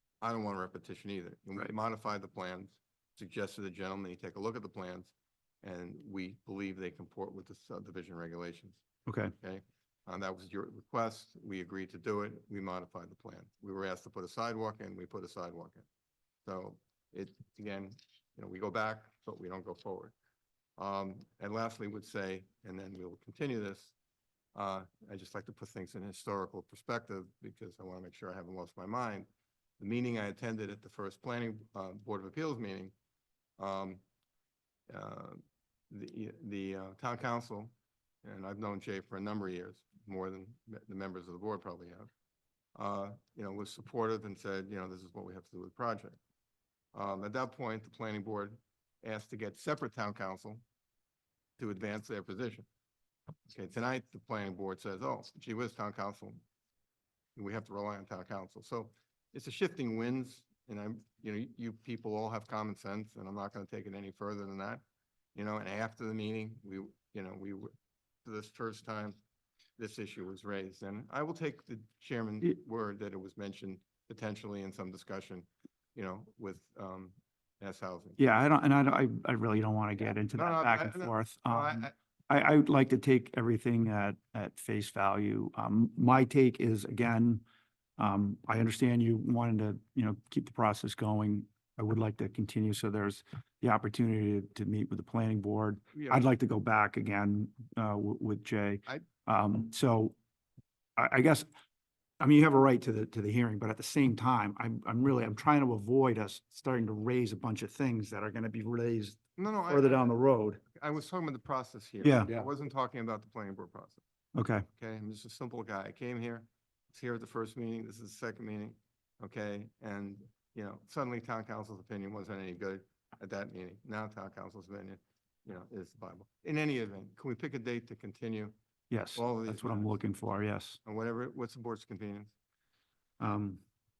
I don't want repetition either. And we Right. modified the plans, suggested the gentleman, he take a look at the plans, and we believe they comport with the subdivision regulations. Okay, And Uh, that was your request. We agreed to do it. We modified the plan. We were asked to put a sidewalk in, we put a sidewalk in. So it, again, you know, we go back, but we don't go forward. Um, and lastly would say, and then we will continue this, uh, I just like to put things in historical perspective because I want to make sure I haven't lost my mind. The meeting I attended at the first planning, uh, Board of Appeals meeting, um, uh, the, the uh, town council and I've known Jay for a number of years, more than me- the members of the board probably have, uh, you know, was supportive and said, you know, this is what we have to do with the project. Um, At that point, the planning board asked to get separate town council to advance their position. Okay, tonight, the planning board says, oh, gee whiz, town council, we have to rely on town council. So it's a shifting winds, and I'm, you know, you people all have common sense, and I'm not going to take it any further than that. You know, and after the meeting, we, you know, we, were- for this first time, this issue was raised. And I will take the chairman's Y- word that it was mentioned potentially in some discussion, you know, with um, S Housing. yeah, I don't, and I, don't- I, I really don't want to get into No, no, that back I- and no, forth. No, I- Um, I- I, I would like to take everything at, at face value. Um, my take is, again, um, I understand you wanted to, you know, keep the process going. I would like to continue, so there's the opportunity to meet with the planning board. you know, I'd like to go back again, uh, w- with Jay. I- Um, so I, I guess, I mean, you have a right to the, to the hearing, but at the same time, I'm, I'm really, I'm trying to avoid us starting to raise a bunch of things that are gonna be raised No, no. I- further I- down the road. I was talking about the process here. Yeah. I Yeah. wasn't talking about the planning board process, Okay, okay? I'm just a simple guy. I came here, was here at the first meeting, this is the second meeting, okay? And, you know, suddenly town council's opinion wasn't any good at that meeting. Now town council's opinion, you know, is the Bible. In any event, can we pick a date to continue yes, All of that's these what I'm matters. looking for, yes. on whatever, what's the board's convenience? Um,